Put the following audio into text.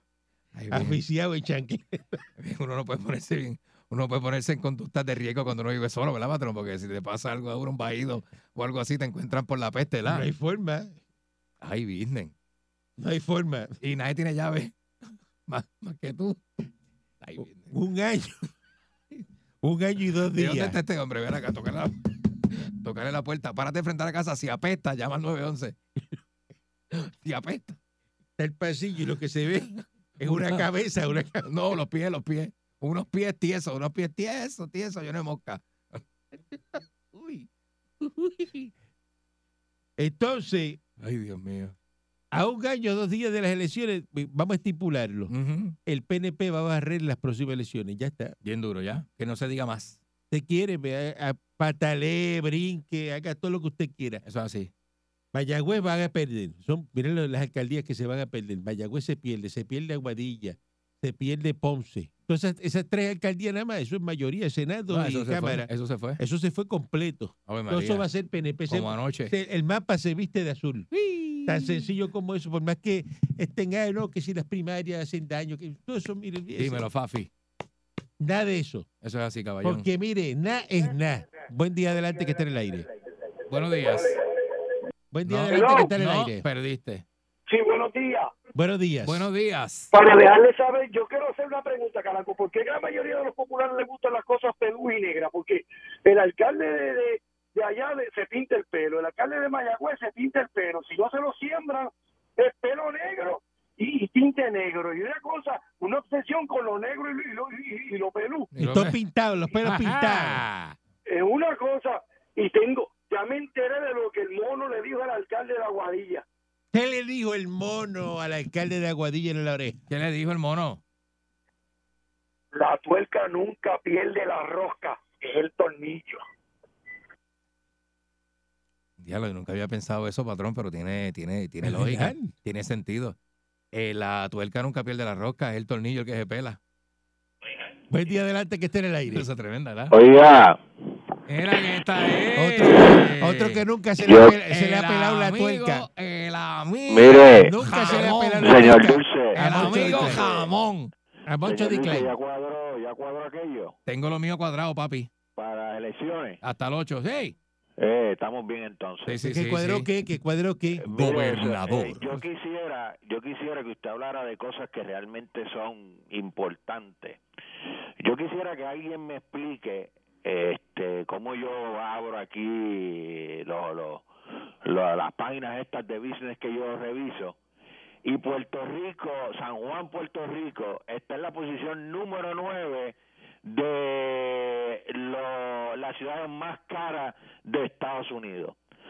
Ay, bien, asfixiado en chanque. bien, uno no puede ponerse bien. Uno no puede ponerse en conductas de riesgo cuando uno vive solo, ¿verdad, patrón? Porque si te pasa algo a uno, un bajido o algo así, te encuentran por la peste, No ¿la? hay forma, Ay, virgen. no hay forma. Y nadie tiene llave. Más, más que tú. Ay, virgen. Un año, un año y dos ¿De dónde días. está este hombre? Ven acá, tocarle la, tócale la puerta. Párate frente a la casa. Si apesta, llama al 911. Si apesta. Está el pasillo y lo que se ve es una cabeza, una cabeza. No, los pies, los pies. Unos pies tiesos, unos pies tiesos, tiesos. Yo no mosca. Uy. Entonces, Ay, Dios mío. a un año, dos días de las elecciones, eh, vamos a estipularlo. Ujú. El PNP va a barrer las próximas elecciones, ya está. Bien duro, ¿ya? Que no se diga más. Usted quiere, ve, a- a- patalee, brinque, haga todo lo que usted quiera. Eso es así. Mayagüez van a perder. Son, miren lo- las alcaldías que se van a perder. Mayagüez se pierde, se pierde Aguadilla, se pierde Ponce. Entonces, esas tres alcaldías nada más, eso es mayoría, Senado No, y Ah, eso, se fue, Cámara. eso se fue. Eso se fue completo. Ave Todo eso María. va a ser PNP. Se- Como anoche. se- el mapa se viste de azul. Tan sencillo como eso, por más que estén, ah, no, que si las primarias hacen daño, que todo eso, mire, eso- Dímelo, Fafi. nada de eso. Eso es así, caballón. Porque mire, nada es nada. Buen día adelante que está en el aire. Buenos días. Buen día No. adelante que está en el No, aire. perdiste. Sí, buenos días. Buenos días. Buenos días. Para dejarle saber, yo quiero hacer una pregunta, Caraco. ¿Por qué la mayoría de los populares les gustan las cosas pelú y negras? Porque el alcalde de, de- de allá de- se pinta el pelo, el alcalde de Mayagüez se pinta el pelo. Si no se lo siembran, es pelo negro y, y tinte negro. Y una cosa, una obsesión con lo negro y lo, y lo, y- y lo pelú. Y todo pintado, los pelos pintados. Ajá. Es una cosa, y tengo, ya me enteré de lo que el mono le dijo al alcalde de la Guadilla. ¿Qué le dijo el mono al alcalde de Aguadilla en la oreja? ¿Qué le dijo el mono? La tuerca nunca pierde la rosca, es el tornillo. Diablo, yo nunca había pensado eso, patrón, pero tiene, tiene, tiene Es lógica, legal. tiene sentido. Eh, la tuerca nunca pierde la rosca, es el tornillo el que se pela. Buen día adelante que esté en el aire. Eso es tremenda, ¿verdad? Oiga, Era que esta es. Otro, otro que nunca se le, Yo- ha pel- se le ha Eh. El pelado la amigo, tuerca. El amigo. mire, Nunca se le ha jamón. pelado la señor tuerca. Dulce, El A Moncho amigo Diclay. jamón. A Moncho señor Dulce, Diclay. ya cuadró, ya cuadró aquello Tengo lo mío cuadrado, papi. para las elecciones. Hasta el 8. ¡Hey! Eh, estamos bien entonces. Sí, sí, ¿Qué sí, cuadró sí. qué? ¿Qué cuadró qué? Mire, Gobernador. eh, yo quisiera, yo quisiera que usted hablara de cosas que realmente son importantes. Yo quisiera que alguien me explique, este, cómo yo abro aquí los, los- los- las páginas estas de business que yo reviso. Y Puerto Rico, San Juan, Puerto Rico, está en la posición número 9 de lo- las ciudades más caras de Estados Unidos.